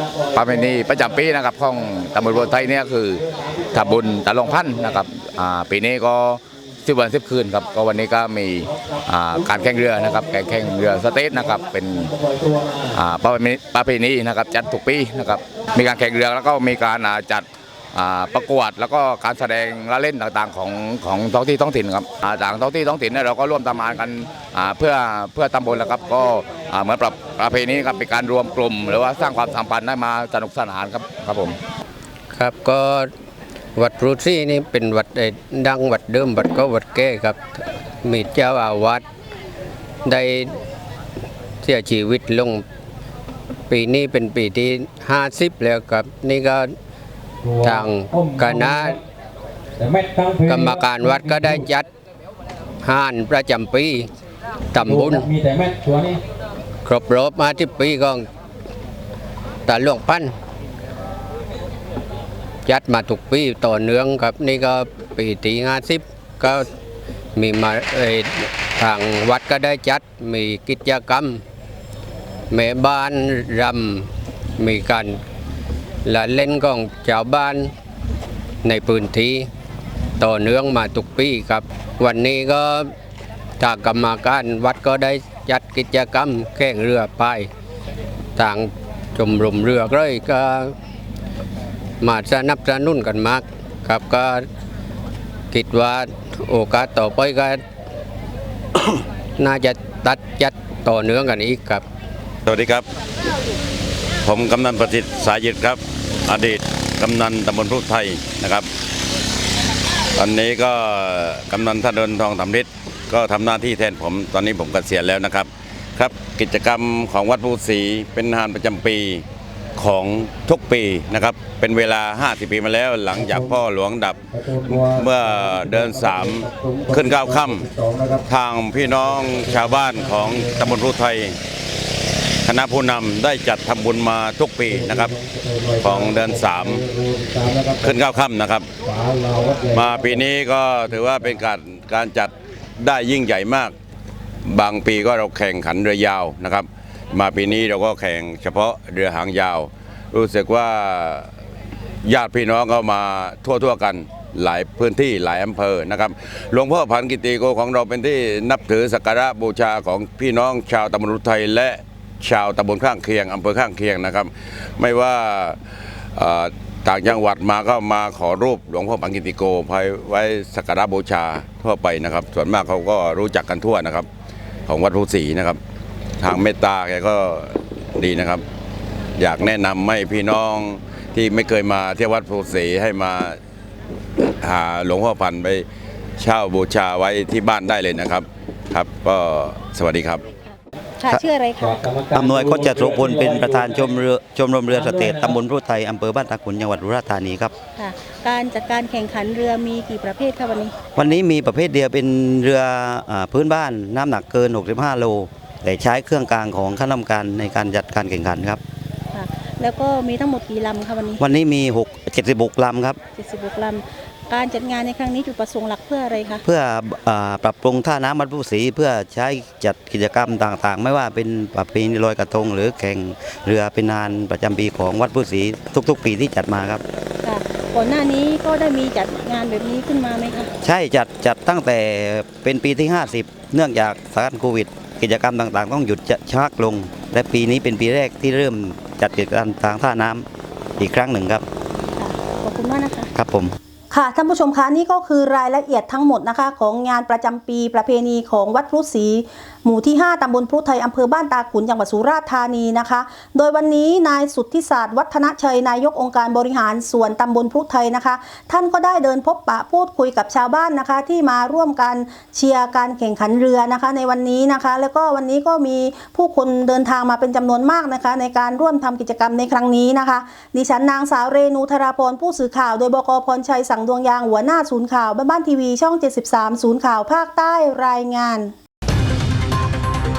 ประเพณีประจำปีนะครับของตำบลบัวไทยเนี่ยคือทำบุญตะลงพันธ์นะครับปีนี้ก็สิบวันสิบคืนครับก็วันนี้ก็มีการแข่งเรือนะครับแข่งแข่งเรือสเตทนะครับเป็นอ่าประเพณีนีนะครับจัดทุกปีนะครับมีการแข่งเรือแล้วก็มีการจัด ประกวดแล้วก็การแสดงละเล่นต่างๆของของท้องที่ท้องถิ่นครับอ่าต่างท้องที่ท้องถิ่นเนี่ยเราก็ร่วมทำงานกันเพื่อเพื่อตำบลแล้วครับก็เหมือนประประเพณีครับเป็นการรวมกลุ่ม หรือว่าสร้างความสัมพันธ์ได้มาสนุกสนานครับครับผมครับก็วัดพรุซี่นี่เป็นวัดดังวัดเดิมวัดก็วัดแก้ครับมีเจ้าอาวาสได้เสียชีวิตลงปีนี้เป็นปีที่ 50 แล้วครับ นี่ก็ ทางคณะกรรมการวัดก็ได้จัดห้านประจำปีตำบุญมีแต่แม่ตัวนี้ครบรอบมาที่ปีของตาหลวงพันธุ์จัดมาทุกปีต่อเนื่องครับนี่ก็ปีที่ห้าสิบก็มีมาเอ่ยทางวัดก็ได้จัดมีกิจกรรมแม่บ้านรำมีการ และเล่นของชาวบ้านในพื้นที่ต่อเนื่องมาทุกปีครับ วันนี้ก็ทางกรรมการวัดก็ได้จัดกิจกรรมแข่งเรือพายทางชมรมเรือเลยก็มาสนับสนุนกันมากครับก็คิดว่าโอกาสต่อไปก็น่าจะตัดจัดต่อเนื่องกันอีกครับ สวัสดีครับ ผมกำนันประสิทธิ์สายยึดครับ อดีตกำนันตำบลพรุไทยนะครับ ตอนนี้ก็กำนันธนนทองธรรมฤทธิ์ก็ทำหน้าที่แทนผมตอนนี้ผมเกษียณแล้วนะครับ ครับกิจกรรมของวัดภูศรีเป็นงานประจำปีของทุกปีนะครับ เป็นเวลา 50 ปีมาแล้วหลังจากพ่อหลวงดับเมื่อเดินสามขึ้นเก้าค่ำทางพี่น้องชาวบ้านของตำบลรุไทย คณะผู้นำได้จัดทำบุญมาทุกปีนะครับของเดือนสามขึ้นเก้าค่ำนะครับ มาปีนี้ก็ถือว่าเป็นการการจัดได้ยิ่งใหญ่มาก บางปีก็เราแข่งขันเรือยาวนะครับ มาปีนี้เราก็แข่งเฉพาะเรือหางยาว รู้สึกว่าญาติพี่น้องก็มาทั่วๆกันหลายพื้นที่หลายอำเภอนะครับหลวงพ่อพันกิติโกของเราเป็นที่นับถือสักการะบูชาของพี่น้องชาวตำบลรุไทยและ ชาวตำบลข้างเคียงอำเภอข้างเคียงนะครับ ไม่ว่าต่างจังหวัดมาก็มาขอรูปหลวงพ่อปังกิติโกไว้ไว้สักการะบูชาทั่วไปนะครับ ส่วนมากเขาก็รู้จักกันทั่วนะครับ ของวัดภูศรีนะครับ ทางเมตตาแกก็ดีนะครับ อยากแนะนำให้พี่น้องที่ไม่เคยมาเที่ยววัดภูศรีให้มาหาหลวงพ่อพันไปเช่าบูชาไว้ที่บ้านได้เลยนะครับ ครับก็สวัสดีครับ ค่ะชื่ออะไรคะอำนวยโคจรสุพลเป็นประธานชมเรือชมรมเรือสเตทตำบลพรุไทยอำเภอบ้านตาขุนจังหวัดอุราชธานีครับค่ะการจัดการแข่งขันเรือมีกี่ประเภทคะวันนี้ วันนี้มีประเภทเดียวเป็นเรืออาพื้นบ้านน้ำหนักเกิน 65 โล แต่ใช้เครื่องกลางของคณะกรรมการในการจัดการแข่งขันครับค่ะแล้วก็มีทั้งหมดกี่ลำคะวันนี้ วันนี้มี6 76ลำครับ76ลำ การจัดงานในครั้งนี้จุดประสงค์หลักเพื่ออะไรคะ เพื่ออาปรับปรุงท่าน้ำวัดผู้ศรีเพื่อใช้จัดกิจกรรมต่างๆ ไม่ว่าเป็นประเพณีลอยกระทง หรือแข่งเรือเป็นงานประจำปีของวัดผู้ศรีทุก ๆ ปีที่จัดมาครับ ค่ะก่อนหน้านี้ก็ได้มีจัดงานแบบนี้ขึ้นมาไหมคะ ใช่จัดจัดตั้งแต่เป็นปีที่ 50 เนื่องจากสถานการณ์โควิด กิจกรรมต่างๆ ต้องหยุดจะชักลง และปีนี้เป็นปีแรกที่เริ่มจัดกิจกรรมทางท่าน้ำอีกครั้งหนึ่งครับค่ะขอบคุณมากนะคะ ครับผม ค่ะท่านผู้ชมคะนี่ก็คือรายละเอียดทั้งหมดนะคะของงานประจำปีประเพณีของวัดพรุศรี หมู่ที่ 5 ตำบลพรุไทยอำเภอบ้านตาขุนจังหวัดสุราษฎร์ธานีนะคะ โดยวันนี้นายสุทธิศาสตร์วัฒนชัยนายกองค์การบริหารส่วนตำบลพรุไทยนะคะ ท่านก็ได้เดินพบปะพูดคุยกับชาวบ้านนะคะ ที่มาร่วมกันเชียร์การแข่งขันเรือนะคะ ในวันนี้นะคะ แล้วก็วันนี้ก็มีผู้คนเดินทางมาเป็นจำนวนมากนะคะ ในการร่วมทำกิจกรรมในครั้งนี้นะคะ ดิฉันนางสาวเรนูธราพรผู้สื่อข่าว โดยบกพรชัยสังดวงยางหัวหน้าศูนย์ข่าวบ้านบ้านทีวีช่อง 73 ศูนย์ข่าวภาคใต้รายงาน